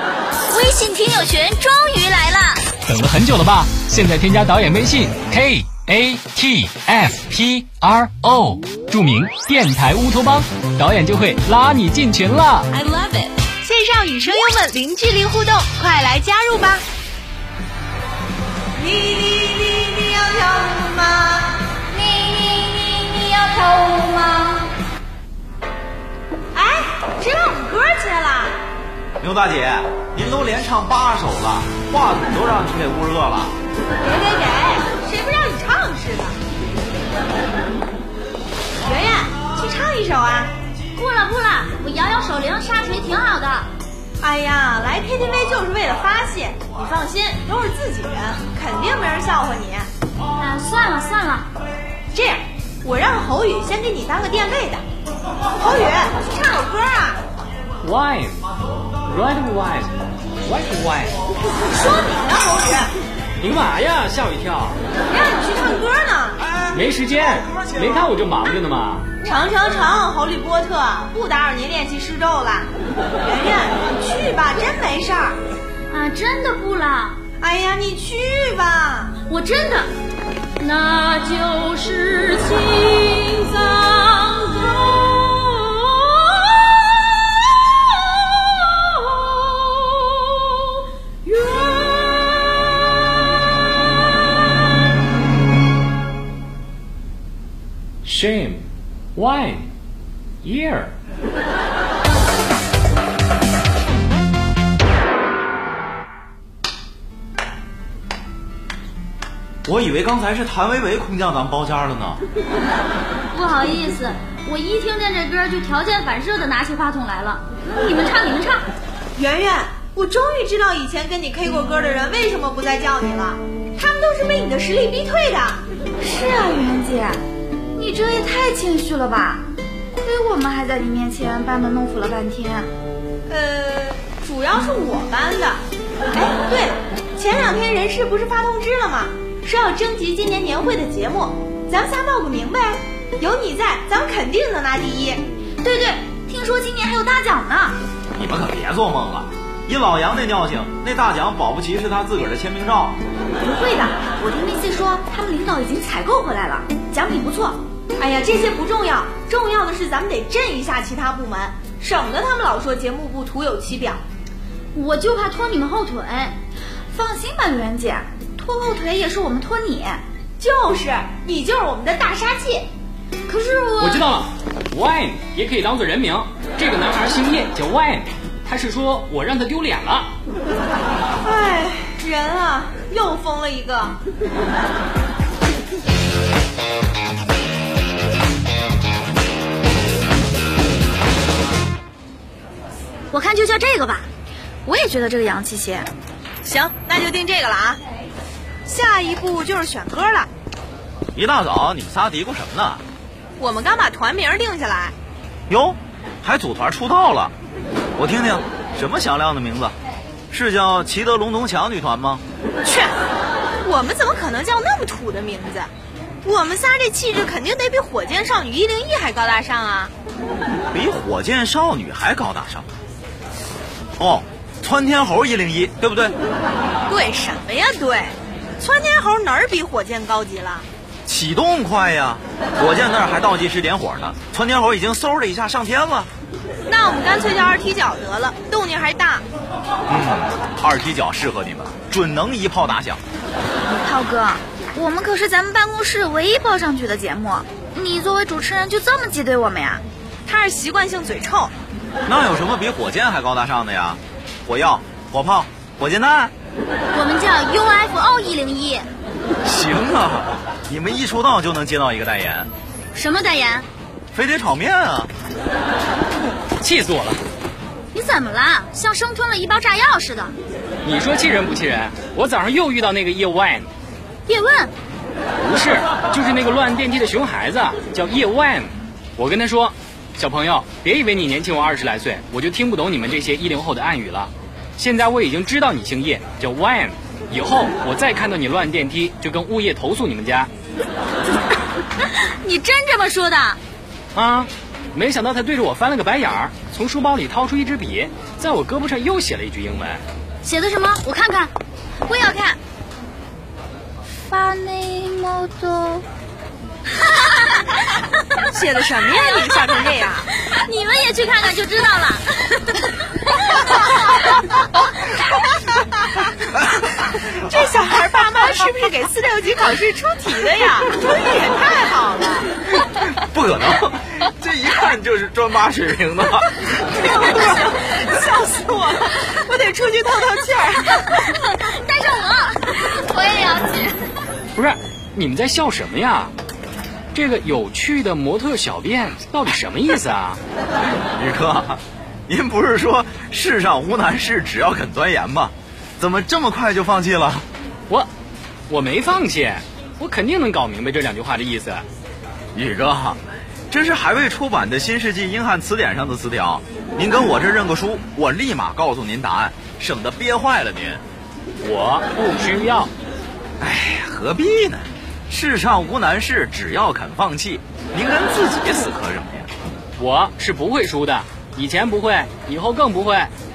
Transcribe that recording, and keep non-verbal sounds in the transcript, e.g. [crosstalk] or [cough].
微信听友群终于来了，等了很久了吧？现在添加导演微信 k a t f p r o，注明“电台乌托邦”，导演就会拉你进群了。 I love it。线上与声优们零距离互动，快来加入吧！你你你你要跳舞吗？你你你你要跳舞吗？哎，谁把我们歌切了？牛大姐，您都连唱八首了，话筒都让您给捂热了。给给给，谁不让你唱似的？圆圆，去唱一首啊！不了不了，我摇摇手铃沙锤挺好的。啊哎呀，来 KTV 就是为了发泄，你放心，都是自己人，肯定没人笑话你。啊，算了算了，这样，我让侯宇先给你当个垫背的。侯宇，去唱首歌啊！ Wine，red wine，white wine，说你呢，侯宇。你干嘛呀？吓我一跳！让你去唱歌呢。没时间，没看我这忙着呢吗？成成成，侯利波特，不打扰您练习施咒了。圆圆，你去吧，真没事儿。啊，真的不了，哎呀，你去吧。我真的。那就是青藏高原。 Shame, wine, year。 [laughs] 我以为刚才是谭维维空降咱们包间了呢。不好意思，我一听见这歌就条件反射的拿起话筒来了。你们唱，你们唱。圆圆，我终于知道以前跟你 K 过歌的人为什么不再叫你了，他们都是被你的实力逼退的。是啊，圆姐，你这也太谦虚了吧？亏我们还在你面前班门弄斧了半天。呃，主要是我班的。哎，对了，前两天人事不是发通知了吗？说要征集今年年会的节目，咱们仨报个名呗。有你在，咱们肯定能拿第一。对对，听说今年还有大奖呢。你们可别做梦了，以老杨那尿性，那大奖保不齐是他自个儿的签名照。不会的，我听微信说他们领导已经采购回来了，奖品不错。哎呀，这些不重要，重要的是咱们得震一下其他部门，省得他们老说节目部徒有其表。我就怕拖你们后腿。放心吧，媛姐，拖后腿也是我们拖你。就是，你就是我们的大杀器。可是我 [laughs] 我知道了，我爱你也可以当做人名。这个男孩姓叶，叫我爱你。他是说我让他丢脸了。哎，人啊，又疯了一个。我看就叫这个吧。我也觉得这个洋气些。行，那就定这个了啊。下一步就是选歌了，一大早你们仨嘀咕什么呢？我们刚把团名定下来。哟，还组团出道了，我听听，什么响亮的名字？是叫齐德龙铜强女团吗？去，我们怎么可能叫那么土的名字？我们仨这气质肯定得比火箭少女一零一还高大上啊！比火箭少女还高大上。哦，窜天猴一零一，对不对？对什么呀？对，窜天猴哪儿比火箭高级了？启动快呀，火箭那儿还倒计时点火呢，窜天猴已经嗖的一下上天了。那我们干脆叫二踢脚得了，动静还大。二踢脚适合你们，准能一炮打响。涛哥，我们可是咱们办公室唯一报上去的节目，你作为主持人就这么挤兑我们呀？他是习惯性嘴臭，那有什么比火箭还高大上的呀？火药、火炮、火箭弹。我们叫 UFO 一零一，行啊，你们一出道就能接到一个代言，什么代言？飞碟炒面啊！气死我了！你怎么了？像生吞了一包炸药似的。你说气人不气人？我早上又遇到那个叶万，叶问，不是，就是那个乱电梯的熊孩子，叫叶万。我跟他说，小朋友，别以为你年轻我二十来岁，我就听不懂你们这些一零后的暗语了。现在我已经知道你姓叶，叫万。以后我再看到你乱电梯，就跟物业投诉你们家。你真这么说的？啊！没想到他对着我翻了个白眼儿，从书包里掏出一支笔，在我胳膊上又写了一句英文。写的什么？我看看。我也要看。Funny model，写的什么呀？你笑成 [laughs] 这样，你们也去看看就知道了。 [laughs] 这小孩爸妈是不是给四六级考试出题的 [laughs] 呀？英语也太好了。不可能， [laughs] 这一看就是专八水平的。笑死我了！我得出去透透气儿。带上我，我也要去。 [laughs] 不是，你们在笑什么呀？这个有趣的模特小便到底什么意思啊？宇哥，您不是说世上无难事，只要肯钻研吗？怎么这么快就放弃了？我我没放弃，我肯定能搞明白这两句话的意思。宇哥，这是还未出版的新世纪英汉词典上的词条，您跟我这认个输，我立马告诉您答案，省得憋坏了您。我不需要。哎，何必呢？世上无难事，只要肯放弃。您跟自己死磕什么呀？我是不会输的，以前不会，以后更不会。